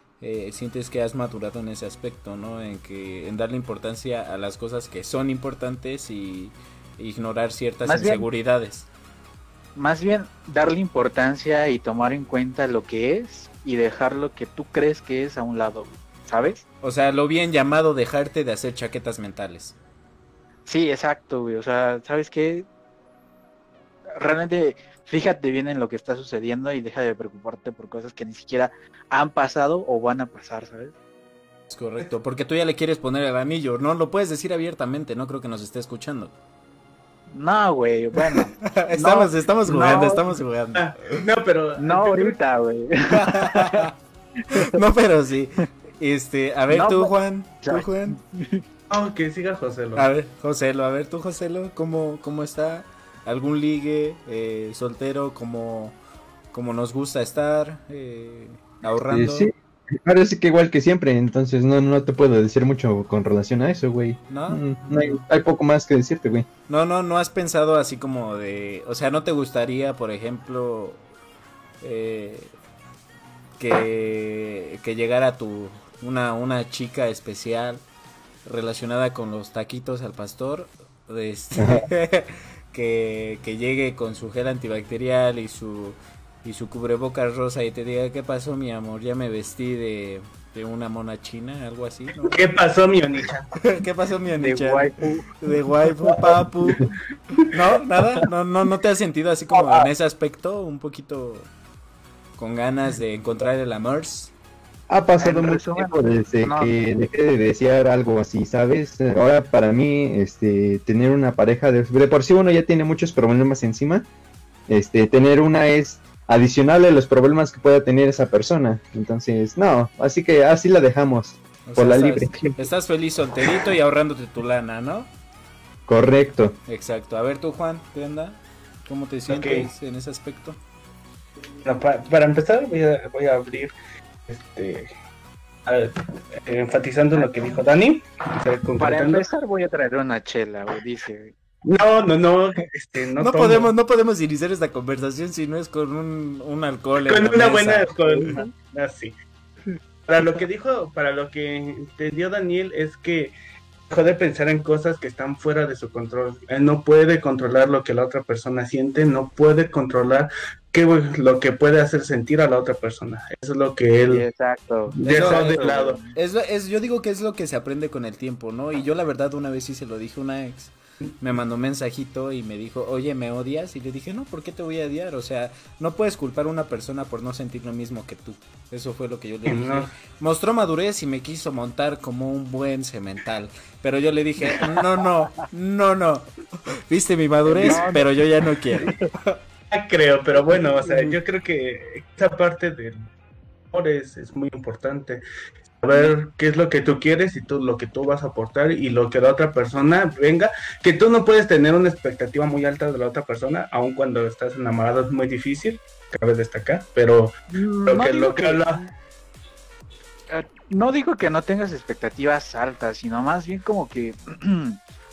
eh, sientes que has madurado en ese aspecto, ¿no? En que en darle importancia a las cosas que son importantes y ignorar ciertas Más bien- inseguridades. Más bien darle importancia y tomar en cuenta lo que es y dejar lo que tú crees que es a un lado, ¿sabes? O sea, lo bien llamado dejarte de hacer chaquetas mentales. Sí, exacto, güey. O sea, ¿sabes qué? Realmente fíjate bien en lo que está sucediendo y deja de preocuparte por cosas que ni siquiera han pasado o van a pasar, ¿sabes? Es correcto, porque tú ya le quieres poner el anillo, no lo puedes decir abiertamente, no creo que nos esté escuchando. No, güey, bueno. estamos, estamos jugando, no. estamos jugando. No, pero. No ahorita, güey. no, pero sí. Este, a ver No, tú, Juan, tú. Juan. No, que siga José. Lo. A ver, Joselo, a ver tú, Joselo, ¿cómo, cómo está? ¿Algún ligue eh, soltero como, como nos gusta estar? Eh, ahorrando. Sí, sí que igual que siempre, entonces no, no te puedo decir mucho con relación a eso, güey. ¿No? Mm, no hay, hay poco más que decirte, güey. No, no, no has pensado así como de, o sea, ¿no te gustaría, por ejemplo, eh, que, que llegara tu, una, una chica especial relacionada con los taquitos al pastor, este, que, que llegue con su gel antibacterial y su, y su cubrebocas rosa y te diga, ¿qué pasó mi amor? Ya me vestí de, de una mona china, algo así, ¿no? ¿Qué pasó, mi Onichan? ¿Qué pasó mi De Onichan? waifu. De waifu, papu. ¿No? ¿Nada? ¿No, no, ¿No te has sentido así como en ese aspecto? Un poquito con ganas de encontrar el amor. Ha pasado mucho tiempo desde no. que dejé de desear algo así, ¿sabes? Ahora para mí, este, tener una pareja de, de por sí uno ya tiene muchos problemas encima. Este, tener una es adicional a los problemas que pueda tener esa persona. Entonces, no, así que así la dejamos. O Por la estás, libre. Estás feliz solterito y ahorrándote tu lana, ¿no? Correcto. Exacto. A ver tú, Juan, ¿qué onda? ¿Cómo te sientes en ese aspecto? Bueno, pa- para empezar, voy a, voy a abrir este. a ver, enfatizando lo que dijo Dani. Para empezar voy a traer una chela, güey, dice. No, no, no, este, no, No, podemos, no podemos iniciar esta conversación si no es con un, un alcohol. con una mesa. buena con así para lo que dijo para lo que entendió Daniel es que dejó de pensar en cosas que están fuera de su control él no puede controlar lo que la otra persona siente no puede controlar qué lo que puede hacer sentir a la otra persona eso es lo que Sí, él exacto. de eso, lado Es, es, yo digo que es lo que se aprende con el tiempo, ¿no? Y yo la verdad una vez sí se lo dije a una ex. Me mandó un mensajito y me dijo, oye, ¿me odias? Y le dije, no, ¿por qué te voy a odiar? O sea, no puedes culpar a una persona por no sentir lo mismo que tú. Eso fue lo que yo le dije. No. Mostró madurez y me quiso montar como un buen cemental. Pero yo le dije, no, no, no, no. Viste mi madurez, No, no. pero yo ya no quiero. Ah, creo pero bueno o sea yo creo que esa parte del amor es, es muy importante. Saber qué es lo que tú quieres y tú lo que tú vas a aportar y lo que la otra persona venga que tú no puedes tener una expectativa muy alta de la otra persona aun cuando estás enamorado es muy difícil cabe destacar pero lo No que lo que habla eh, no digo que no tengas expectativas altas, sino más bien como que